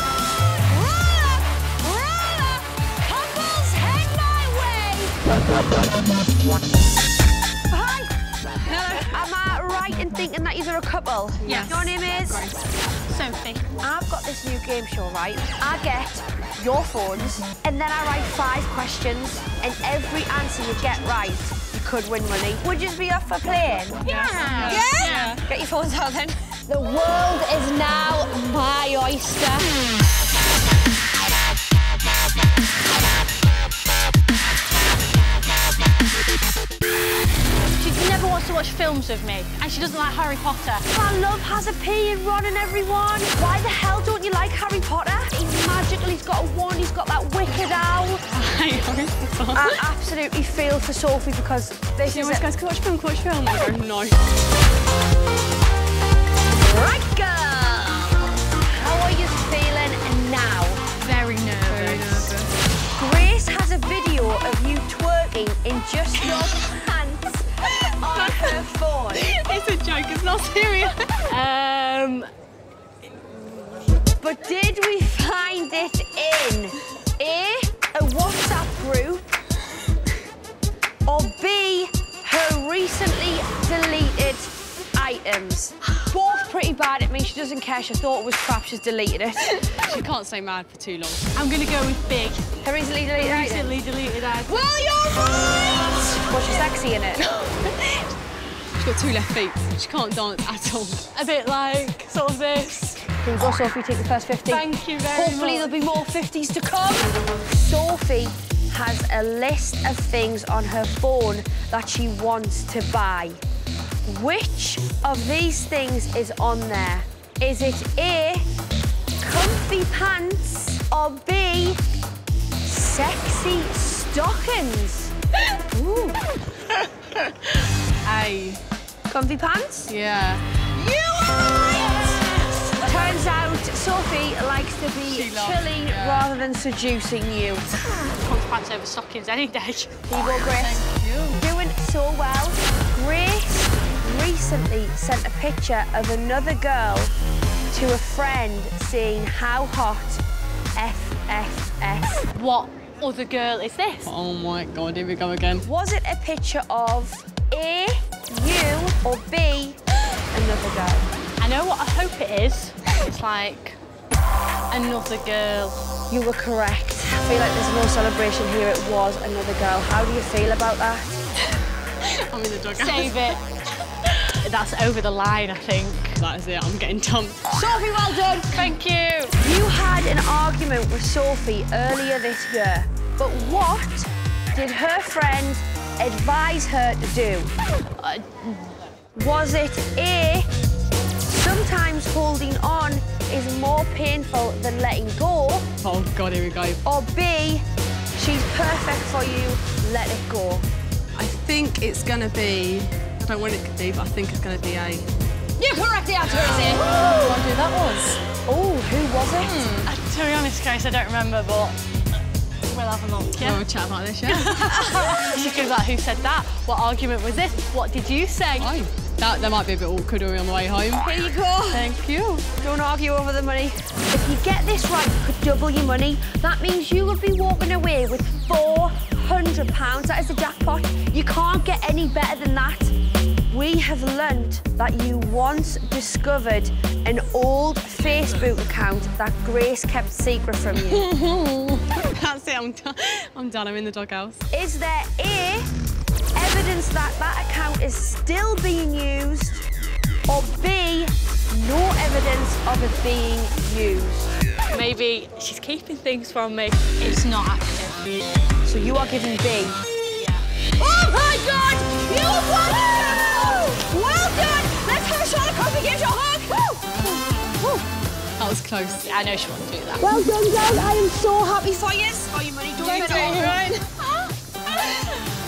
Hi. Hello. Am I right in thinking that you're a couple? Yes. Your name is? Sophie. I've got this new game show, right? I get your phones, and then I write five questions, and every answer you get right, you could win money. Would you be up for playing? Yeah. Yeah? Get your phones out then. The world is now my oyster. Watch films with me, and she doesn't like Harry Potter. I love has a P and Ron and everyone. Why the hell don't you like Harry Potter? He's magical, he's got a wand, he's got that wicked owl. I absolutely feel for Sophie because this is a... guys, can watch film? Can watch film? I go, no. Not serious. um, But did we find it in A, a WhatsApp group, or B, her recently deleted items? Both pretty bad at me. She doesn't care. She thought it was crap. She's deleted it. She can't stay mad for too long. I'm gonna go with big. Her recently deleted item. Recently deleted ad. Well, you're right. Was she sexy in it? She's got two left feet. She can't dance at all. A bit like sort of this. Here we go, Sophie. Take the first 50. Thank you very Hopefully much. there'll be more 50s to come. Sophie has a list of things on her phone that she wants to buy. Which of these things is on there? Is it A, comfy pants, or B, sexy stockings? Ooh. A. Comfy pants? Yeah. You are right! Turns out Sophie likes to be She loves- chilling yeah. rather than seducing you. Comes pants over stockings any day. Here you go, Grace. Doing so well. Grace recently sent a picture of another girl to a friend saying how hot FFF. What other girl is this? Oh my god, here we go again. Was it a picture of A, you, or B, another girl? I know what I hope it is. It's like another girl. You were correct. I feel like there's no celebration here. It was another girl. How do you feel about that? I'm in the dugout. Save it. That's over the line, I think. That is it, I'm getting dumped. Sophie, well done. Thank you. You had an argument with Sophie earlier this year, but what did her friend advise her to do? Uh, Was it A, sometimes holding on is more painful than letting go, Oh god, here we go. or B, she's perfect for you, let it go? I think it's gonna be. I don't want it to be, but I think it's gonna be A. You're correct, the answer is A. I wonder who that was. Oh, who was it? Uh, to be honest, Grace, I don't remember, but we'll have a look, We'll yeah? chat about this, yeah? She goes like, who said that? What argument was this? What did you say? oh, that, that might be a bit awkward on the way home. Here you go. Thank you. Don't argue over the money. If you get this right, you could double your money. That means you would be walking away with £400. That is the jackpot. You can't get any better than that. We have learnt that you once discovered an old Facebook account that Grace kept secret from you. That's it, I'm done. I'm done, I'm in the doghouse. is there A, evidence that that account is still being used, or B, no evidence of it being used? Maybe she's keeping things from me. It's not active. So you are giving B. Yeah. Oh my God! You won! Well done! Let's have a shot of coffee, give you a hug! That was close. I know she won't do that. Well done, girls. I am so happy for you. For your money, don't You spend it all.